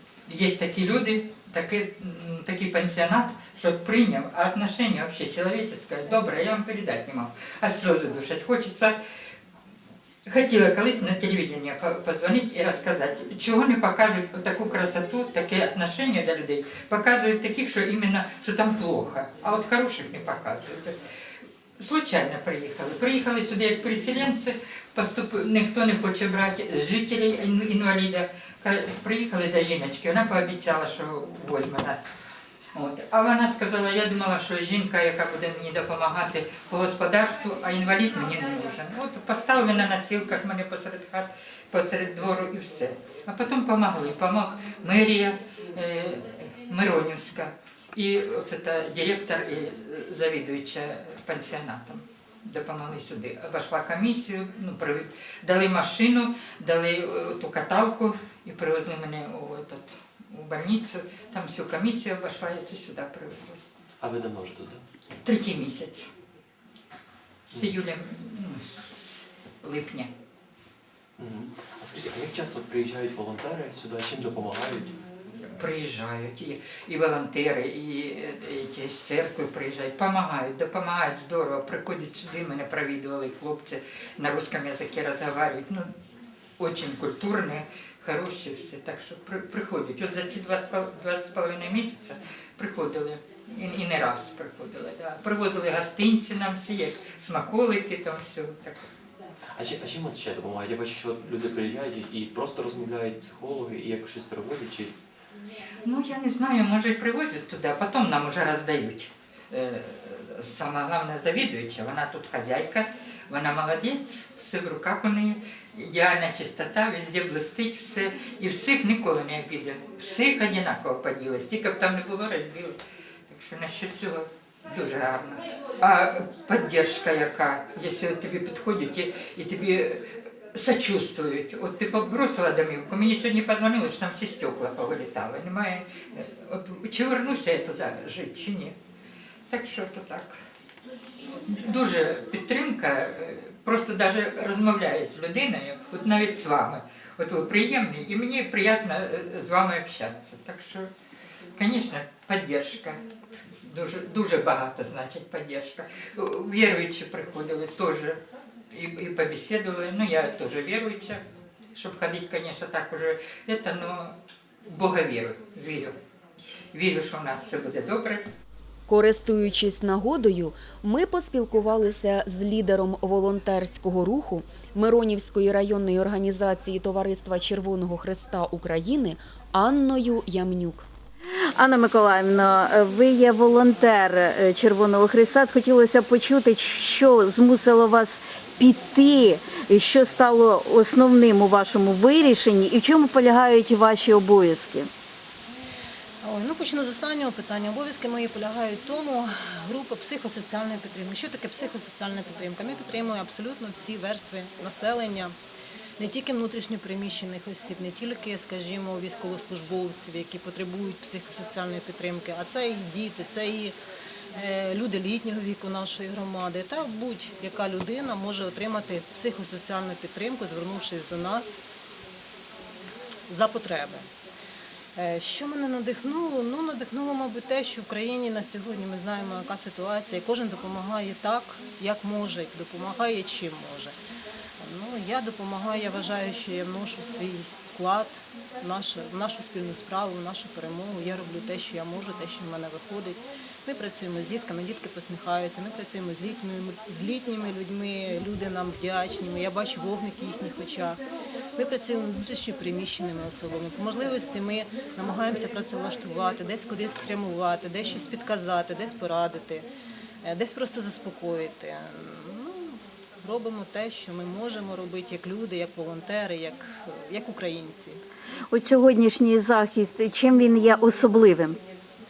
є такі люди, такий, такий пансіонат, що прийняв, а отношення взагалі чоловічське, добре, я вам передати не можу. А сльози душать. Хочеться, хотіла колись на телевиденні по- позвонити і розказати, чого не покажуть таку красоту, таке отношення до людей. Показують таких, що іменно, що там плохо, а от хороших не показують. Случайно приїхали. Приїхали сюди як переселенці, поступ... ніхто не хоче брати жителів ін- інваліда. Ка- Приїхали до жіночки, вона пообіцяла, що возьме нас. От. А вона сказала, я думала, що жінка, яка буде мені допомагати по господарству, а інвалід мені не нужен. От поставили на носилках мене посеред хат, посеред двору і все. А потім помогли. Помог мерія е, Миронівська. І оце та директор і завідуюча пансіонатом допомогли сюди. Обійшла комісію, ну, при- дали машину, дали е, ту каталку і привезли мене у, этот, у больницю. Там всю комісію обійшла, і сюди привезли. А ви давно вже тут? да? Третій місяць. З іюля, ну, з липня. Мгм. А скажіть, а як часто приїжджають волонтери сюди, чим допомагають? Приїжджають і, і волонтери, і, е, і ті з церкви приїжджають, допомагають, допомагають здорово. Приходять сюди, мене провідували хлопці на русском язикі розмовляють. Ну, дуже культурні, хороші всі. Так що при, приходять. От за ці два, з половиною місяця приходили. І, і не раз приходили. Да. Привозили гостинці нам всі, як смаколики, там все. Так. А, чи, а чим от ще допомагають? Я бачу, що люди приїжджають і просто розмовляють психологи, і як щось привозять, чи Ну, я не знаю, може і привозять туди, а потім нам вже роздають. Е, Саме головне завідуюча, вона тут хазяйка, вона молодець, все в руках у неї, ідеальна чистота, везде блистить все, і всіх ніколи не обідає. Всіх однаково поділить, тільки б там не було розділу. Так що насчет цього дуже гарно. А підтримка яка, якщо тобі підходять і, і тобі сочувствують. От ти побросила домівку, мені сьогодні позвонили, що там всі стекла повилітали. Немає, е, от, чи вернуся я туди жити, чи ні. Так що то так. Дуже підтримка, е, просто навіть розмовляю з людиною, от навіть з вами. От ви приємний, і мені приємно е, з вами общатися. Так що, звісно, підтримка. Дуже, дуже багато значить підтримка. Віруючі приходили теж і, і побесідували. Ну, я теж віруюча, щоб ходити, звісно, так уже. Это, ну, в Бога вірю, вірю. Вірю, що у нас все буде добре. Користуючись нагодою, ми поспілкувалися з лідером волонтерського руху Миронівської районної організації Товариства Червоного Хреста України Анною Ямнюк. Анна Миколаївна, ви є волонтер е, Червоного Христа. Хотілося почути, що змусило вас піти, що стало основним у вашому вирішенні, і в чому полягають ваші обов'язки? Ой, ну почну з останнього питання. Обов'язки мої полягають в тому, група психосоціальної підтримки. Що таке психосоціальна підтримка? Ми підтримуємо абсолютно всі верстви населення, не тільки внутрішньопереміщених осіб, не тільки, скажімо, військовослужбовців, які потребують психосоціальної підтримки, а це і діти, це і е, люди літнього віку нашої громади. Та будь-яка людина може отримати психосоціальну підтримку, звернувшись до нас за потреби. Е, Що мене надихнуло? Ну, надихнуло, мабуть, те, що в країні на сьогодні ми знаємо, яка ситуація. Кожен допомагає так, як може, допомагає чим може. Ну, я допомагаю, я вважаю, що я вношу свій вклад в нашу, в нашу спільну справу, в нашу перемогу. Я роблю те, що я можу, те, що в мене виходить. Ми працюємо з дітками, дітки посміхаються, ми працюємо з літніми, з літніми людьми, люди нам вдячні. Я бачу вогники в їхніх очах. Ми працюємо внутрішньо переміщеними особами. По можливості ми намагаємося працевлаштувати, десь кудись спрямувати, десь щось підказати, десь порадити, е, десь просто заспокоїти. Ну, робимо те, що ми можемо робити як люди, як волонтери, як, як українці. От сьогоднішній захист, чим він є особливим?